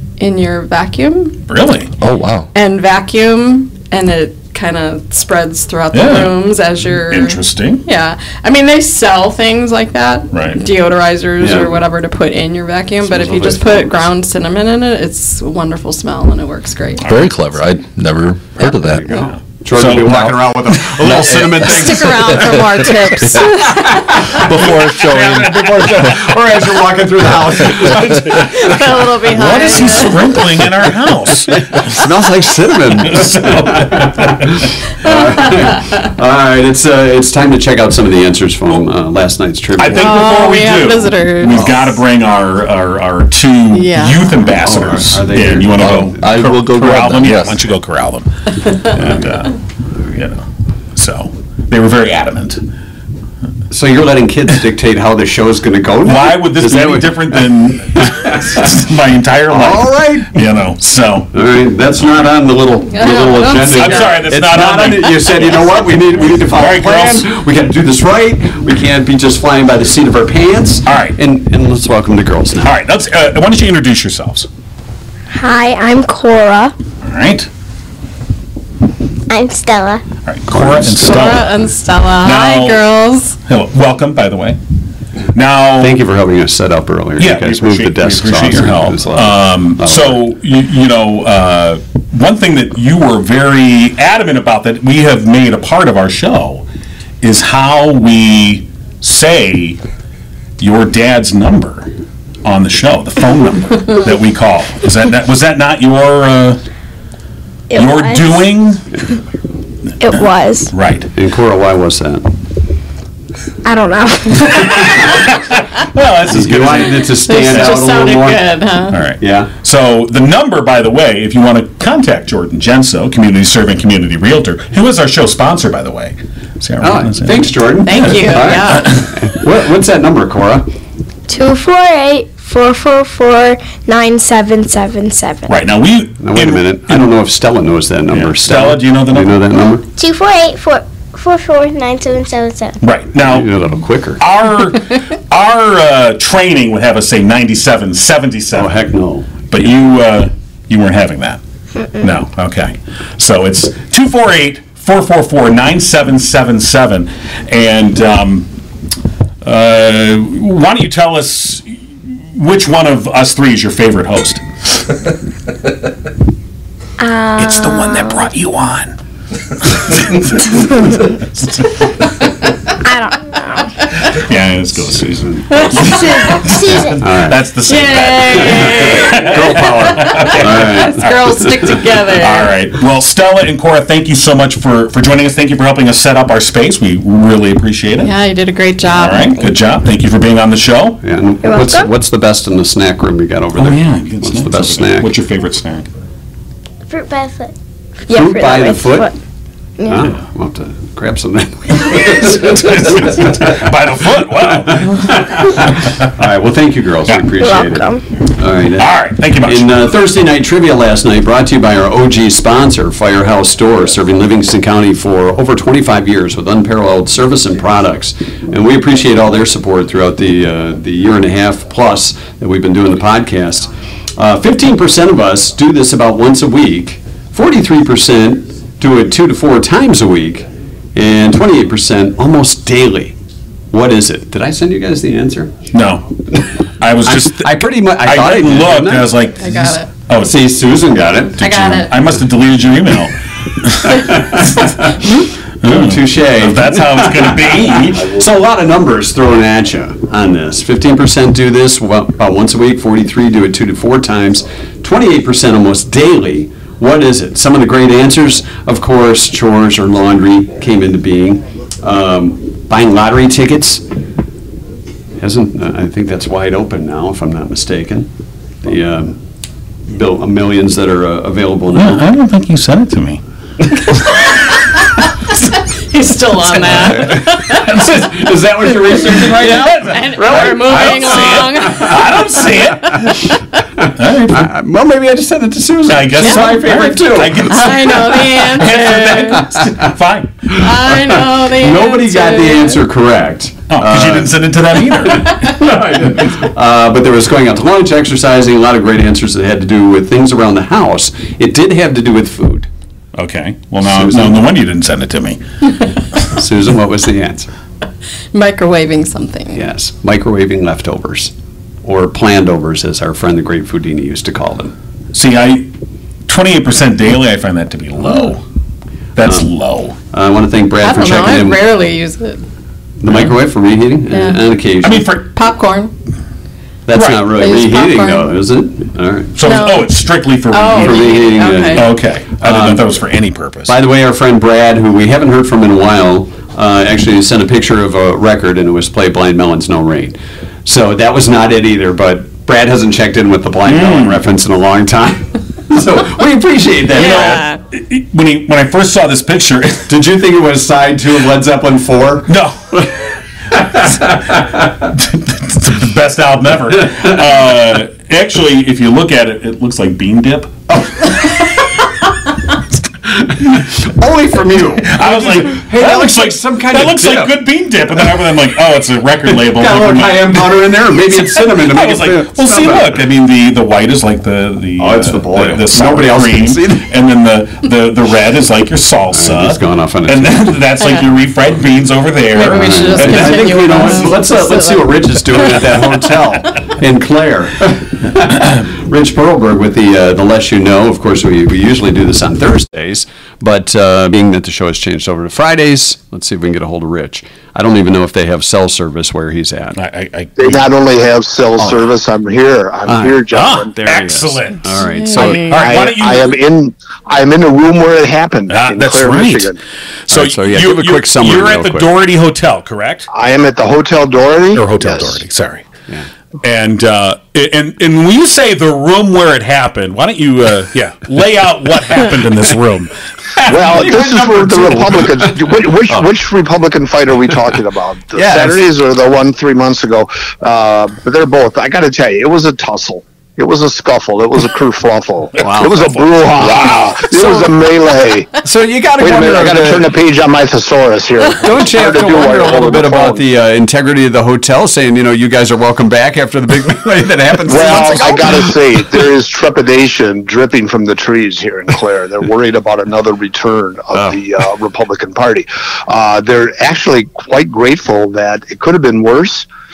in your vacuum Really? Oh wow. and vacuum, and it kind of spreads throughout Yeah. the rooms as you're. Interesting. Yeah. I mean, they sell things like that, Right. deodorizers Yeah. or whatever to put in your vacuum, but if you like just put flowers. ground cinnamon in it, it's a wonderful smell and it works great. Very clever. I'd never heard of that. Jordan So- will be walking around with a, a little cinnamon thing. Stick around for more tips. Before showing, or as you're walking through the house. a little behind. What is he sprinkling in our house? smells like cinnamon. All right, it's uh, it's time to check out some of the answers from uh, last night's trivia. I think before Oh, we, we have do, visitors. we've got to bring our our, our two Yeah. youth ambassadors. Oh, are they in. here? you want to Oh, go? I will go corral grab them. them, Yeah, yes. why don't you go corral them? and, uh, you know, so they were very adamant. So you're letting kids dictate how the show's going to go? now? Why would this Is be that any what- different than my entire life? All right. You know, so. All right, that's not on the little, the I don't little see agenda. that. I'm sorry, that's It's not on there. it. You said, you know what, we need, we need to follow All a right, plan. girls. We got to do this right. We can't be just flying by the seat of our pants. All right. And, and let's welcome the girls All now. right, let's, uh, why don't you introduce yourselves? Hi, I'm Cora. All right? I'm Stella. All right, Cora and Laura Stella. and Stella. Hi, Now- girls. Hello, welcome, by the way. Now, Thank you for helping us set up earlier. yeah, You guys we moved appreciate, the desks we off. appreciate your help. There's a lot of- Um, lot of work. so, you, you know, uh, one thing that you were very adamant about that we have made a part of our show is how we say your dad's number on the show, the phone number that we call. Is that, that was that not your uh, It your was. doing? It was. Right. And Cora, why was that? I don't know. Well, that's as You good. As, wanted it to This stand out a little just sounded more? good, huh? all right. Yeah. So the number, by the way, if you want to contact Jordan Genso, community servant, community realtor, who is our show sponsor, by the way. See how Ah, right that's it. Thanks, Jordan. Thank you. All right. Yeah. What- What's that number, Cora? Oh, 248 444 9777. Right now, we. Now, wait a minute. I don't know if Stella knows that number. Yeah. Stella, do you know the You know number? that number? 248 444 9777. Right You now, know that a little quicker. our our uh, training would have us say 97, 77. Oh, heck no. But you uh, you weren't having that. No. Okay. So it's 248 444 9777. And um, uh, why don't you tell us which one of us three is your favorite host? it's the one that brought you on. I don't know. Yeah, let's go, Susan. Susan. That's the same. Yay! Girl power. All right. girls stick together. All right. Well, Stella and Cora, thank you so much for, for joining us. Thank you for helping us set up our space. We really appreciate it. Yeah, you did a great All job. right. Good job. Thank you for being on the show. Yeah, and what's, welcome. what's the best in the snack room you got over there? Oh, good What's the snacks best over there. snack? What's your favorite snack? Fruit by the foot. Fruit fruit by the with foot? Yeah. Ah, We'll have to grab some then. By the foot. Wow. All right, well, thank you, girls. We appreciate it. Welcome. All right. uh, All right. Thank you much. In uh, Thursday Night Trivia last night, brought to you by our OG sponsor, Firehouse Store, serving Livingston County for over 25 years with unparalleled service and products. And we appreciate all their support throughout the, uh, the year and a half plus that we've been doing the podcast. Uh, 15% of us do this about once a week, 43% do it two to four times a week, and 28% almost daily. What is it? Did I send you guys the answer? no. I was just. I pretty much, I I, thought I didn't did, look. didn't and I was like. I got it. Oh, see. See, Susan got it. I got it. I must have deleted your email. Touche. If that's how it's going to be. So a lot of numbers thrown at you on this. Fifteen percent do this wa- about once a week. Forty-three do it two to four times. Twenty-eight percent almost daily. What is it? Some of the great answers, of course, chores or laundry came into being. Um, buying lottery tickets hasn't. uh, I think that's wide open now, if I'm not mistaken. The um, bill millions that are uh, available now. I don't think you sent it to me. He's still on that. is that what you're researching right now? And We're moving along. I don't see it. All right. Uh, Well, maybe I just sent it to Susan. I guess It's so. my favorite too. I guess so. I know the answer. Fine. I know Oh, the answer. Nobody got the answer correct. Oh, because you didn't send it to them either. Uh, but there was going out to lunch, exercising, a lot of great answers that had to do with things around the house. It did have to do with food. okay. Well, now, Susan. no, no wonder you didn't send it to me. Susan, what was the answer? Microwaving something. Yes, microwaving leftovers, or planned overs, as our friend the Great Foodini used to call them. See, I twenty-eight percent daily. I find that to be low. That's low. Uh, I want to thank I Brad for don't know. checking I in. rarely use it. The microwave for reheating uh, Yeah. on occasion. I mean, for Popcorn. That's right. not really They use reheating popcorn. though, is it? All right. so. No. Oh, it's strictly for. Oh, For reading. reheating, uh, Okay. Okay. I didn't know that was for any purpose. By the way, our friend Brad, who we haven't heard from in a while, uh, actually sent a picture of a record, and it was "Play Blind Melon's No Rain." So that was not it either. But Brad hasn't checked in with the Mm. Blind Melon reference in a long time, so we appreciate that. Yeah. when he when I first saw this picture, Did you think it was side two of Led Zeppelin four? no. it's the best album ever. Uh, actually, if you look at it, it looks like bean dip. Oh, Only from you. I was like, hey, that looks like some kind that of looks dip. like good bean dip, and then I am like, oh, it's a record label. Got a Never little mind. cayenne powder in there, or maybe it's cinnamon to I make was it like, fit. well, see, Stop it. look. I mean, the the white is like the the uh, Oh, it's the boil. the, sour Nobody else can cream, see that. and then the, the the red is like your salsa. Alright, he's gone off on a and tangent. then that's like your refried beans over there. Maybe we should just And I then- think, you know, continue let's, let's, on. uh, let's see what Rich is doing at that hotel in Clare. Rich Perlberg with the, uh, the Less You Know. Of course, we, we usually do this on Thursdays, but uh, being that the show has changed over to Fridays, let's see if we can get a hold of Rich. I don't even know if they have cell service where he's at. I, I, I, They not only have cell service, I'm here. I'm here, ah, John. There he is. excellent. All right, All so. right, why I, don't you? I am in. I'm in a room where it happened. Ah, in that's Clare, right. Michigan. so, All right, so, yeah, you, give a you- quick summary You're real at the quick. Doherty Hotel, correct? I am at the Hotel Doherty. or Hotel Yes. Doherty. Sorry. And uh, and and when you say the room where it happened, why don't you uh, yeah lay out what happened in this room? Well, this is where the Republicans. Which which, which Republican fight are we talking about? The Yeah, that's- Saturdays or the one three months ago? Uh, but they're both. I got to tell you, it was a tussle. It was a scuffle. It was a kerfluffle. Wow. It was a brouhaha. It was a melee. So you got to Wait a minute, wonder, I got to turn the page on my thesaurus here. don't you have Hard to wonder do while a you're little holding bit the about phone. the uh, integrity of the hotel, saying, you know, you guys are welcome back after the big melee that happened three months ago? Well, I gotta say, there is trepidation dripping from the trees here in Clare. They're worried about another return of the uh, Republican Party. Uh, they're actually quite grateful that it could have been worse.